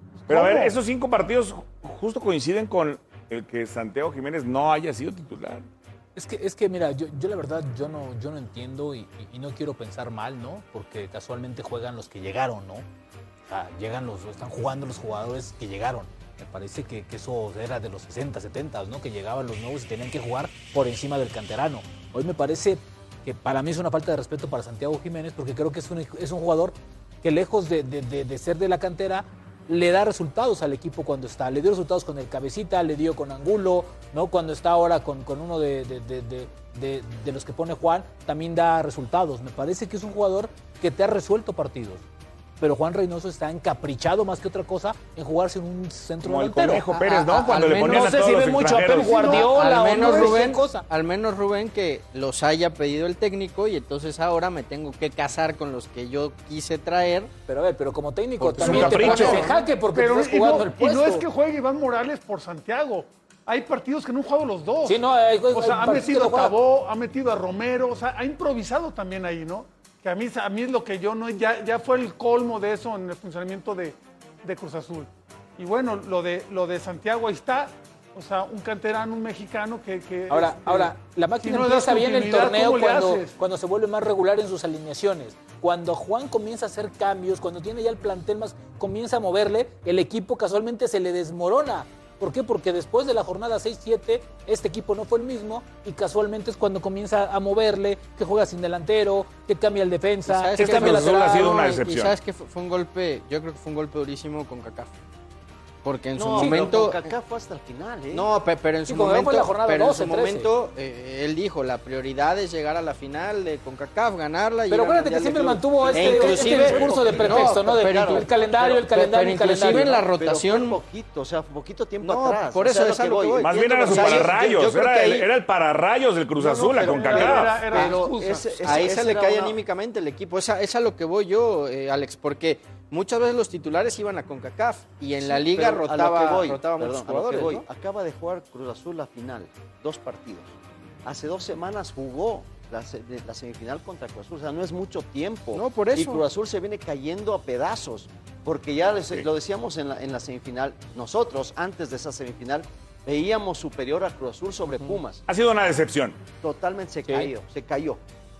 Pero a ver, ¿Cómo? esos cinco partidos justo coinciden con el que Santiago Jiménez no haya sido titular. Es que, es que mira, yo, yo la verdad yo no, yo no entiendo y, y- y no quiero pensar mal, ¿no? Porque casualmente juegan los que llegaron, ¿no? O sea, llegan los, están jugando los jugadores que llegaron. Me parece que, que eso era de los 60, 70, ¿no? Que llegaban los nuevos y tenían que jugar por encima del canterano. Hoy me parece que para mí es una falta de respeto para Santiago Jiménez porque creo que es un, es un jugador que lejos de, de- de- de ser de la cantera, le da resultados al equipo cuando está. Le dio resultados con el cabecita, le dio con Angulo, ¿no? Cuando está ahora con, con uno de, de- de- de- de- de los que pone Juan, también da resultados. Me parece que es un jugador que te ha resuelto partidos. Pero Juan Reynoso está encaprichado más que otra cosa en jugarse en un centro Como el delantero. Conejo Pérez, ¿no? A- a- Cuando al le ponían menos- a todos No sé si los ven mucho a Pep extranjeros. Guardiola Pues al o menos no, Rubén, esa cosa. al menos Rubén que los haya pedido el técnico y entonces ahora me tengo que casar con los que yo quise traer. Pues, Pero a ver, pero como técnico Porque es un también te pones capricho. en jaque porque Pero te y estás jugando no, el y no puesto. es que juegue Iván Morales por Santiago. Hay partidos que no han jugado los dos. Sí, no, hay- o sea, hay ha partidos que metido no a juega. Tabó, ha metido a Romero, o sea, ha improvisado también ahí, ¿no? Que a mí, a mí es lo que yo no, ya, ya fue el colmo de eso en el funcionamiento de, de Cruz Azul. Y bueno, lo de, lo de Santiago ahí está, o sea, un canterano, un mexicano que... que, Ahora, este, ahora, la si máquina no le das empieza bien el continuidad, ¿cómo torneo le cuando, haces? cuando se vuelve más regular en sus alineaciones. Cuando Juan comienza a hacer cambios, cuando tiene ya el plantel más, comienza a moverle, el equipo casualmente se le desmorona. ¿Por qué? Porque después de la jornada 6-7, este equipo no fue el mismo y casualmente es cuando comienza a moverle, que juega sin delantero, que cambia el Y Pues defensa, sabes que que cambia el Cruz Azul ha lateral. sido una No, y- excepción. Y sabes que fue fue un golpe, yo creo que fue un golpe durísimo con Kaká. Porque en su No, momento pero con Kaká fue hasta el final, ¿eh? No, pe- pero en su Sí, como fue momento, la jornada pero en 12, su 13. momento eh, él dijo, la prioridad es llegar a la final de CONCACAF, ganarla. y ir Pero al acuérdate que Mundial de siempre Clubes. mantuvo E este, este inclusive- discurso de pretexto, ¿no? De pero- el calendario, el pero- calendario, el pero inclusive calendario. en la Pero fue rotación... poquito, o sea, poquito tiempo No, atrás. por o sea, eso es a lo que voy. Más bien eran O sus sea, yo- yo- yo pararrayos. creo era, que el, ahí- era el pararrayos del Cruz No, no, Azul, la pero CONCACAF. era- era- pero excusa. ese- Esa- a esa esa le era cae una- anímicamente el equipo. Esa, es a lo que voy yo, eh, Alex, porque muchas veces los titulares iban a CONCACAF y en la liga Pero a lo rotaba, que voy, rotaba muchos perdón, a lo que jugadores. voy, ¿no? Acaba de jugar Cruz Azul la final, dos partidos. Hace dos semanas jugó la, se- de- la semifinal contra Cruz Azul, o sea, no es mucho tiempo. No, por eso. Y Cruz Azul se viene cayendo a pedazos, porque ya les- lo decíamos en la, en la semifinal, nosotros antes de esa semifinal veíamos superior a Cruz Azul sobre Pumas Ha sido una decepción. totalmente se Sí. cayó, se cayó.